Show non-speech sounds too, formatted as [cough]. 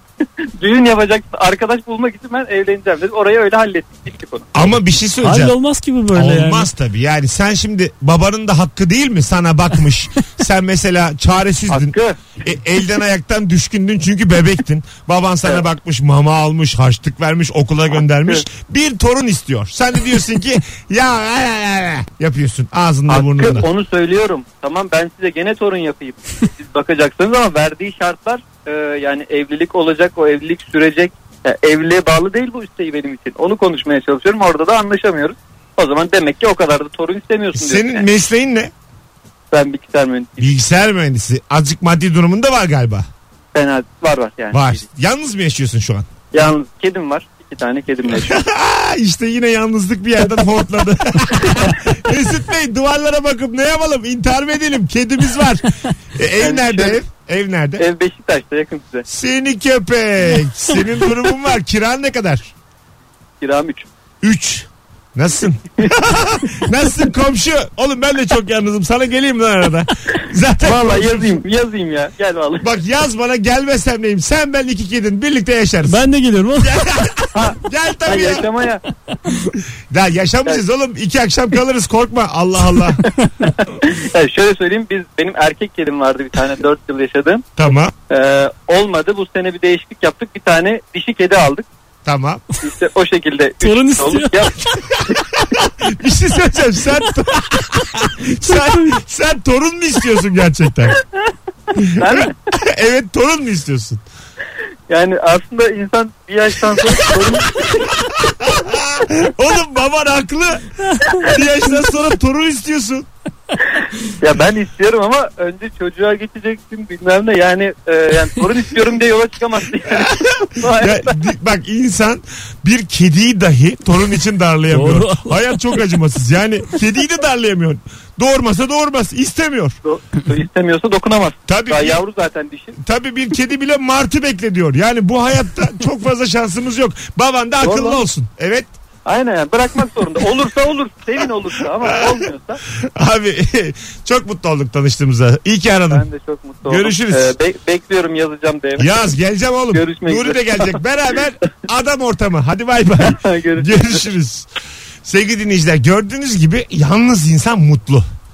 [laughs] düğün yapacaksın arkadaş bulmak için ben evleneceğim dedim. Orayı öyle hallettik gittik onu. Ama bir şey söyleyeceğim. Halil olmaz ki bu böyle yani. Olmaz tabii. Yani sen şimdi babanın da hakkı değil mi sana bakmış. sen mesela çaresizdin. Hakkı. E, elden ayaktan düşkündün çünkü bebektin. Baban sana bakmış, mama almış, harçlık vermiş, okula göndermiş. Bir torun istiyor. Sen de diyorsun ki [laughs] ya, ya, ya, ya yapıyorsun ağzında Hakkı burnunda. onu söylüyorum. Tamam ben size gene [laughs] torun yapayım. Siz bakacaksınız ama verdiği şartlar e, yani evlilik olacak o evlilik sürecek. Ya, evliliğe bağlı değil bu isteği benim için. Onu konuşmaya çalışıyorum orada da anlaşamıyoruz. O zaman demek ki o kadar da torun istemiyorsun diyorsun. Senin Yani mesleğin ne? Ben bilgisayar mühendisiyim. Bilgisayar mühendisi. Azıcık maddi durumunda var galiba. Fena var var yani. Var. Yalnız mı yaşıyorsun şu an? Yalnız kedim var. İki tane [laughs] kedim yaşıyor. Aa, işte yine yalnızlık bir yerden hortladı. [laughs] Mesut Bey duvarlara bakıp ne yapalım? İntihar mı edelim? Kedimiz var. E, ev Yani nerede şöyle- ev? Ev nerede? Ev Beşiktaş'ta yakın size. Seni köpek. Senin durumun var. Kiran ne kadar? Kiram 3. Üç. Nasılsın? [laughs] Nasılsın komşu? Oğlum ben de çok yalnızım. Sana geleyim lan arada. Zaten Vallahi yazayım [laughs] yazayım ya. Gel vallahi. Bak yaz bana gelmesem neyim? Sen ben iki kedin birlikte yaşarız. Ben de geliyorum ama Gel Ha, tabii ya. yaşamaya. Ya yaşamayacağız oğlum. İki akşam kalırız korkma. Allah [laughs] Allah. Ya şöyle söyleyeyim biz benim erkek kedim vardı bir tane 4 yıl yaşadığım. tamam. Ee, olmadı. Bu sene bir değişiklik yaptık. Bir tane dişi kedi aldık. Tamam. İşte o şekilde. [laughs] Torun üç olduk. istiyor. Ya, Bir şey söyleyeceğim. Sen, sen, sen torun mu istiyorsun gerçekten? [laughs] ben mi? evet torun mu istiyorsun? Yani aslında insan bir yaştan sonra torun Oğlum baban haklı. Bir yaştan sonra torun istiyorsun. Ya ben istiyorum ama önce çocuğa geçeceksin bilmem ne yani e, yani sorun istiyorum diye yola çıkamazsın yani. Ya, di- bak insan bir kediyi dahi torun için darlayamıyor. Doğru. Hayat çok acımasız. Yani kediyi de darlayamıyor. Doğurmasa doğurmaz. istemiyor. Do- istemiyorsa dokunamaz. Tabii Daha ki. yavru zaten dişi. Tabii bir kedi bile martı bekle diyor. Yani bu hayatta çok fazla şansımız yok. Baban da akıllı Doğru. olsun. Evet. [laughs] Aynen yani bırakmak zorunda. Olursa olur. Senin olursa ama olmuyorsa Abi çok mutlu olduk tanıştığımıza. İyi ki aradın. ben de çok mutlu oldum. Görüşürüz. E, be- bekliyorum yazacağım DM. Yaz geleceğim oğlum. Görüşmek Nuri üzere. de gelecek. Beraber adam ortamı. Hadi bay bay. [laughs] [laughs] Görüşürüz. Görüşürüz. Sevgili dinleyiciler gördüğünüz gibi yalnız insan mutlu.